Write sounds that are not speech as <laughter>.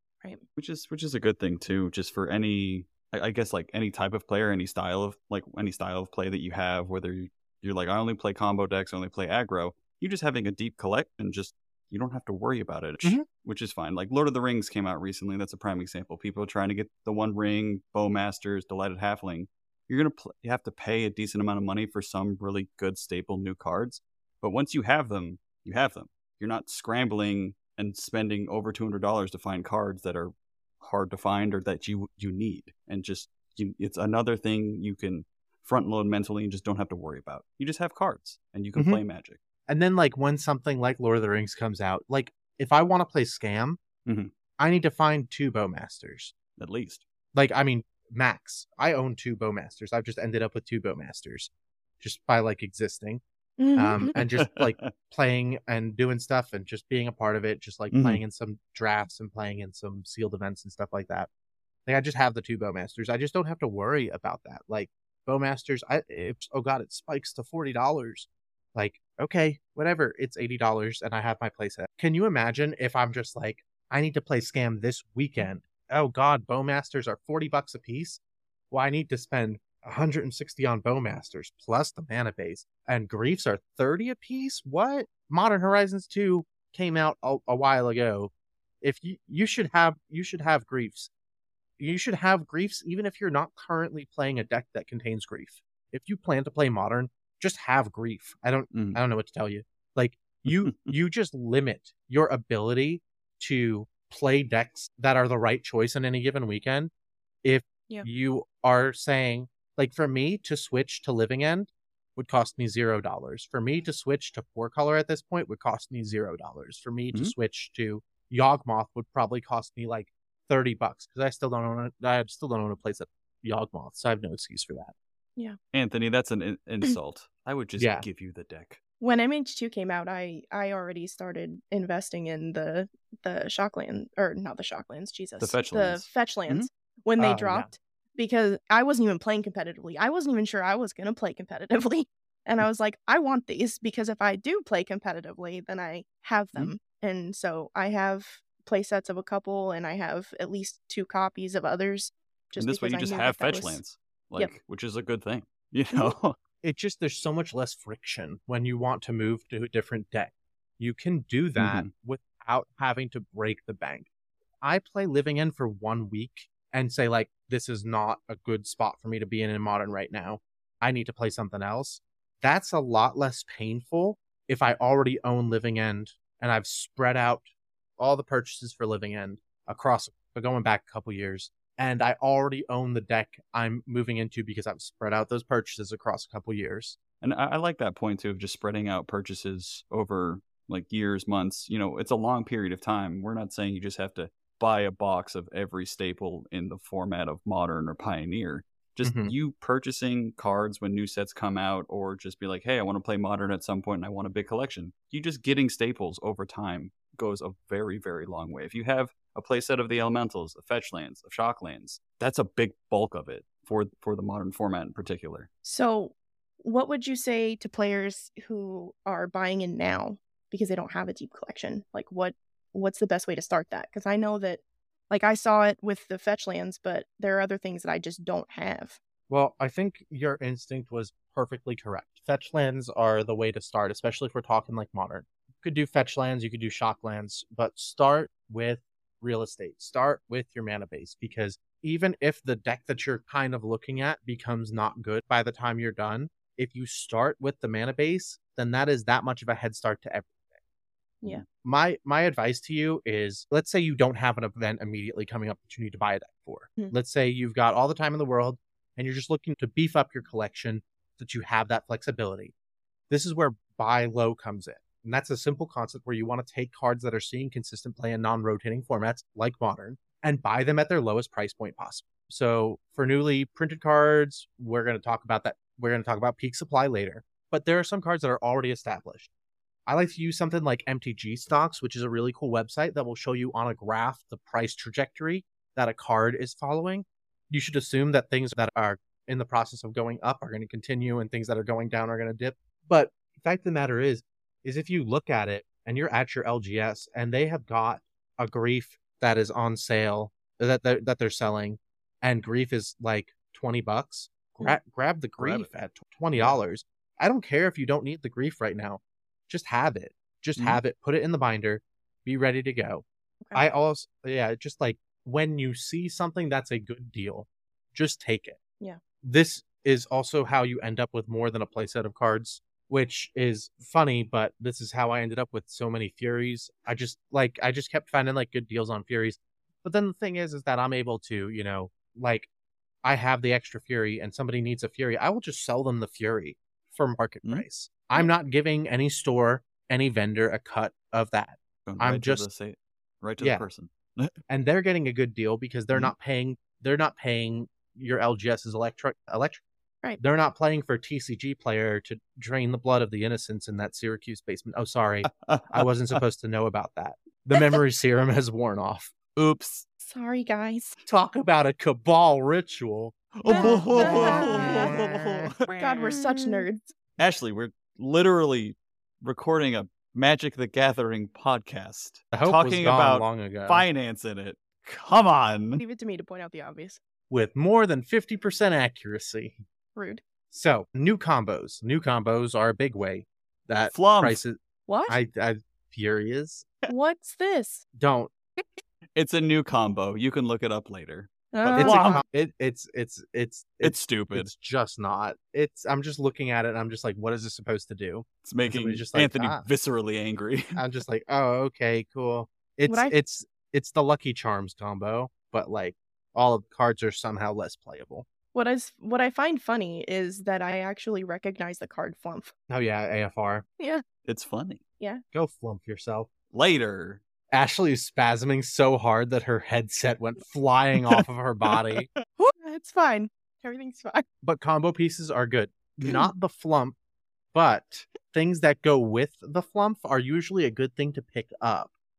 which is which is a good thing too just for any I, I guess like any type of player any style of like any style of play that you have whether you- you're like i only play combo decks I only play aggro you just having a deep collection just you don't have to worry about it Mhm. which is fine like lord of the rings came out recently that's a prime example people trying to get the one ring bowmasters delighted halfling you're gonna pl- you have to pay a decent amount of money for some really good staple new cards but once you have them you have them you're not scrambling and spending over $200 to find cards that are hard to find or that you you need and just you, it's another thing you can front load mentally and just don't have to worry about you just have cards and you can Mhm. play magic And then, like, when something like Lord of the Rings comes out, like, if I want to play Scam, Mhm. I need to find two Bowmasters. at least Like, I mean, max. I own two Bowmasters. I've just ended up with two Bowmasters just by, like, existing um, and just, like, <laughs> playing and doing stuff and just being a part of it, just, like, Mhm. playing in some drafts and playing in some sealed events and stuff like that. Like, I just have the two Bowmasters. I just don't have to worry about that. Like, Bowmasters, I, if, oh God, it spikes to $40. Like, okay, whatever. It's $80 and I have my playset. Can you imagine if I'm just like, I need to play Scam this weekend? Oh God, Bowmasters are 40 bucks a piece. Well, I need to spend 160 on Bowmasters plus the mana base. And Griefs are 30 a piece? What? Modern Horizons 2 came out a, a while ago. If you you should have you should have Griefs. You should have Griefs even if you're not currently playing a deck that contains Grief. If you plan to play Modern, just have Grief. I don't Mhm. I don't know what to tell you. Like you <laughs> you just limit your ability to play decks that are the right choice in any given weekend if Yep. you are saying like for me to switch to living end would cost me zero dollars for me to switch to four color at this point would cost me zero dollars for me to Mhm. switch to yawgmoth would probably cost me like 30 bucks because i still don't own a, i still don't own a place at yawgmoth so i have no excuse for that Yeah, anthony that's an in- insult <clears throat> i would just Yeah. give you the deck when MH2 came out, I I already started investing in the the Shockland or not the Shocklands, Jesus, The Fetchlands. the lands. fetch lands when Oh, they yeah. Dropped because I wasn't even playing competitively. I wasn't even sure I was gonna play competitively, <laughs> and I was like, I want these because if I do play competitively, then I have Mhm. them, and so I have play sets of a couple, and I have at least two copies of others. Just and this way because you I just have that that fetch was- lands like Yep. which is a good thing <laughs> you Mhm. know <laughs> it just there's so much less friction when you want to move to a different deck. You can do that without having to break the bank. I play Living End for one week and say like this is not a good spot for me to be in in modern right now. I need to play something else. That's a lot less painful if I already own Living End and I've spread out all the purchases for Living End across uh, going back a couple years and I already own the deck I'm moving into because I've spread out those purchases across a couple years. And I, I like that point too of just spreading out purchases over like years, months. You know, it's a long period of time. We're not saying you just have to buy a box of every staple in the format of modern or pioneer. Just Mhm. you purchasing cards when new sets come out, or just be like, hey, I want to play modern at some point and I want a big collection. You just getting staples over time goes a very, very long way. If you have a playset of the elementals, of fetch lands, of shock lands, that's a big bulk of it for for the modern format in particular. So, what would you say to players who are buying in now because they don't have a deep collection? Like, what what's the best way to start that? Because I know that, like, I saw it with the fetch lands, but there are other things that I just don't have. Well, I think your instinct was perfectly correct. Fetch lands are the way to start, especially if we're talking like modern. You could do fetch lands, you could do shock lands, but start with real estate. Start with your mana base because even if the deck that you're kind of looking at becomes not good by the time you're done, if you start with the mana base, then that is that much of a head start to everything. Yeah. My my advice to you is let's say you don't have an event immediately coming up that you need to buy a deck for. Hmm. Let's say you've got all the time in the world and you're just looking to beef up your collection so that you have that flexibility. This is where buy low comes in. And that's a simple concept where you want to take cards that are seeing consistent play in non rotating formats like modern and buy them at their lowest price point possible. So for newly printed cards, we're going to talk about that. We're going to talk about peak supply later, but there are some cards that are already established. I like to use something like MTG Stocks, which is a really cool website that will show you on a graph the price trajectory that a card is following. You should assume that things that are in the process of going up are going to continue and things that are going down are going to dip. But the fact of the matter is, is if you look at it and you're at your LGS and they have got a grief that is on sale that they're, that they're selling and grief is like 20 bucks, hmm. gra- grab the Grab grief at $20. I don't care if you don't need the grief right now. Just have it. Just Mhm. have it. Put it in the binder. Be ready to go. Okay. I also, yeah, just like when you see something that's a good deal, just take it. Yeah. This is also how you end up with more than a playset of cards, which is funny, but this is how I ended up with so many Furies. I just like I just kept finding like good deals on Furies. But then the thing is is that I'm able to, you know, like I have the extra Fury and somebody needs a Fury, I will just sell them the Fury for market Mhm. price. I'm not giving any store, any vendor a cut of that. Going I'm right to the just- sa- right to Yeah. the person. <laughs> and they're getting a good deal because they're Mhm. not paying they're not paying your LGS's electric electric Right. they're not playing for TCG player to drain the blood of the innocents in that Syracuse basement. Oh sorry. I wasn't <laughs> supposed to know about that. The memory serum has worn off. Oops. Sorry, guys. Talk about a cabal ritual. <laughs> God, we're such nerds. Ashley, we're literally recording a Magic the Gathering podcast. The hope talking gone about long ago. finance in it. Come on. Leave it to me to point out the obvious. with more than 50% accuracy. Rude. So, new combos. New combos are a big way that Flumph. prices What? I I furious. What's this? Don't It's a new combo. You can look it up later. Uh, it's a, it, it's it's it's It's, stupid. It's just not. It's. I'm just looking at it. and I'm just like, what is this supposed to do? It's making somebody's just like, Anthony "Ah." viscerally angry. I'm just like, <laughs> oh, okay, cool. It's I- it's it's the Lucky Charms combo, but like all of the cards are somehow less playable. what I s- what I find funny is that I actually recognize the card flumph. Oh yeah, AFR. Yeah, it's funny. Yeah, go flumph yourself. Later. Ashley is spasming so hard that her headset went flying off of her body. <laughs> <laughs> It's fine. Everything's fine. But combo pieces are good. <clears throat> Not the flumph, but things that go with the flumph are usually a good thing to pick up,